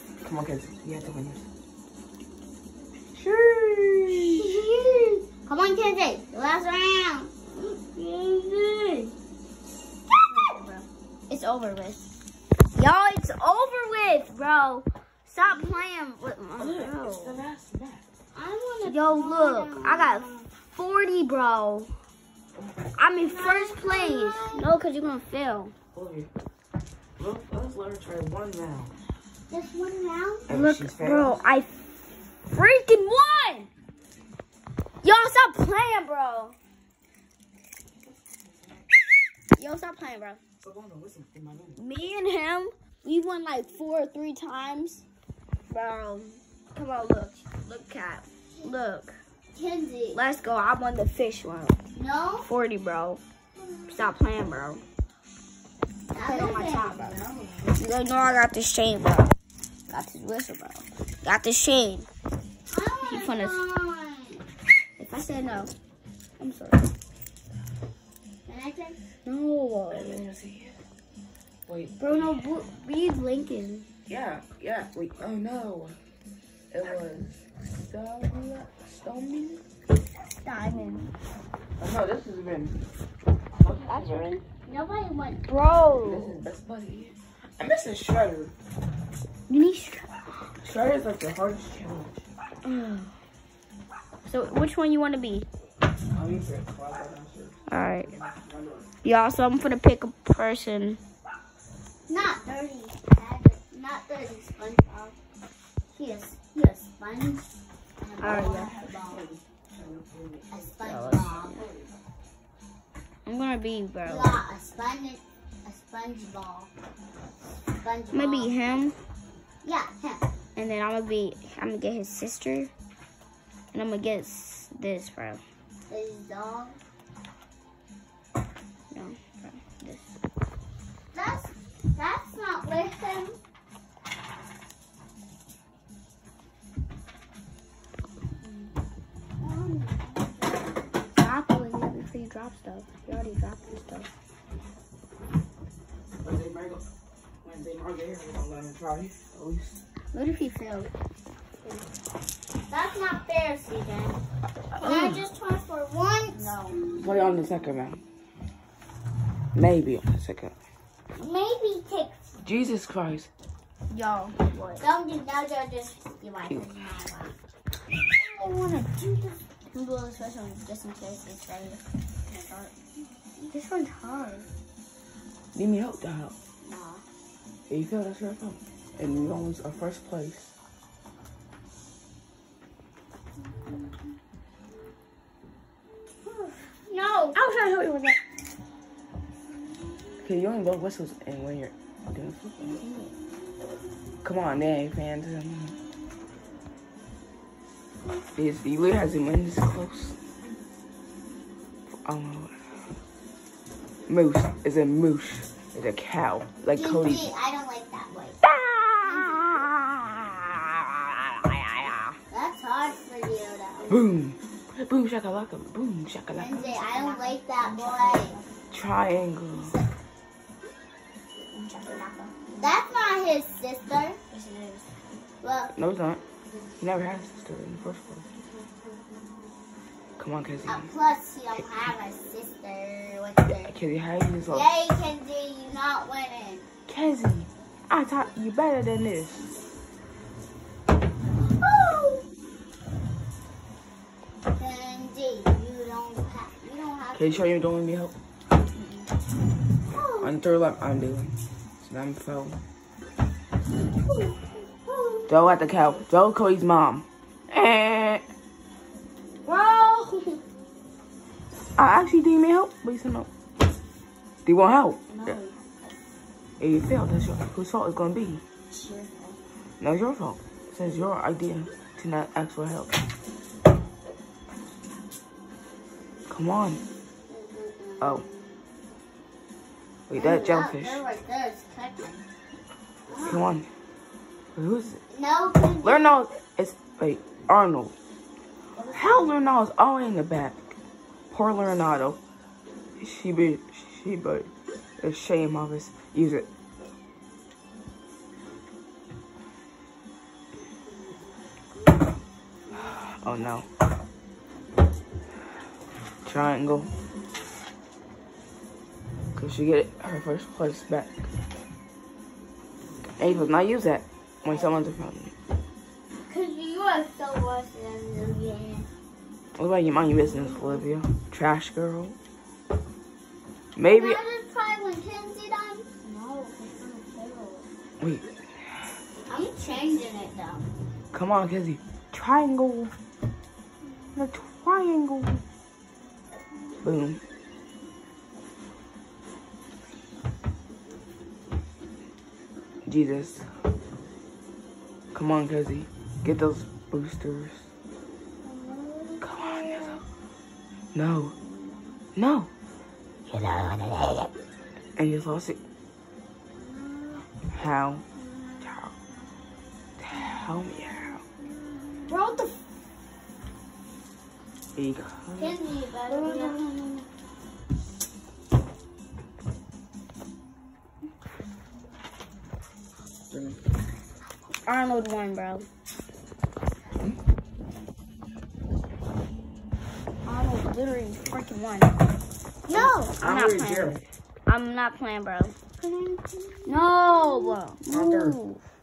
Come on, kids. You have to win this. Sure. Come on, Kenzie. Last round. It's over with. Yo, it's over with, bro. Stop playing with my It's the last match. I wanna Yo, look. I got 40, bro. I'm in first place. No, because you're going to fail. Okay. Look, let's let her try one round. Just one round. And Look, bro, I freaking won! Yo, stop playing, bro. Yo, stop playing, bro. So go on the whistle in my minute. Me and him, we won like four or three times. Bro, come on, look. Look, Cat. Look. Kenzie. Let's go. I won the fish one. No. 40, bro. Stop playing, bro. Put it on my top, bro. You know I got this chain, bro. Got this whistle, bro. Got this chain. He finna- If I said no, I'm sorry. Can I take? No. Let me see. Wait. Bro, no, w- read Lincoln. Yeah, yeah. Wait. Oh no. It was Stone. Stone. Diamond. Oh no, this has been. That's right. Nobody went. This Bro. is best buddy. I'm missing Shredder. You need Shredder's like the hardest challenge. Mm. So, which one you want to be? I'm either so I'm gonna pick a person. Not dirty. Not dirty SpongeBob. He is. He is sponge. and a Alright, ball. yeah. A SpongeBob. I'm gonna be, bro. Yeah, a sponge. A sponge ball. SpongeBob. Maybe him, Yeah, him. and then I'm gonna be, I'm gonna get his sister, and I'm gonna get this, bro. His dog. That's that's not with him. Drop it when before you drop stuff. You already dropped this stuff. Wednesday, Margo. Wednesday, Margo. I'm gonna try. What if he failed? That's That's not fair, CJ. Can I oh. just try for once? No. Play on the second round. Maybe on the second. Maybe take. Jesus Christ. Yo, what? Don't do no, don't just you might. Ew. I want to do this. I'm doing this first one just in case it's ready. This one's hard. Need me help, dog. Nah. Yeah, you feel that's your fault. And we always are first place. Okay, you only blow whistles and when you're doing football. Come on, dang fans. This you really has to win this close. Um, moose is a moose. It's a cow, like Cody. I don't like that way. That's hard for you, though. Boom, boom shakalaka, boom shakalaka. Lindsay, I don't like that boy. Triangle. That's not his sister. Yes, it is. Look, No, it's not. He never had a sister in the first place. Come on, Kizzy. uh, plus he don't have a sister. What's the... Kizzy, how you this? Yay, Kenzie, you not winning. Kizzy, I taught you better than this. Woo! Kenzie, you don't have, you don't have Okay, sure you don't want me help? On the third lap, I'm doing. Fell. Joe at the cow. Joe Cody's mom. Eh. Bro! I actually didn't need help, but you said no. Do you want help? No. If you fail, that's your, whose fault it's gonna be. Fault. No, it's your fault. Since your idea to not ask for help. Come on. Oh. Wait, that jellyfish. There. Come on. Who's it? No. Lernold is wait, Arnold. How Lernold is always in the back? Poor Leonardo. She be she but a shame of us. Use it. Oh no. Triangle. Could she get her first place back? And you must not use that when someone's in front of you. Cause you are so worse than game. What about you mind your business, Olivia? Trash girl. Maybe. Can I just try when Kenzie done? No, it's gonna fail. Wait, I'm changing it though. come on, Kizzy. Triangle. The triangle. Boom. Jesus. Come on, Kizzy. Get those boosters. Come on. No. No. And you lost it. How? How? Tell me how. Bro, what the f- Because. Kenzie, you better Arnold won, bro. Arnold literally freaking won. No, I'm, not playing. I'm not playing, bro. No. Move.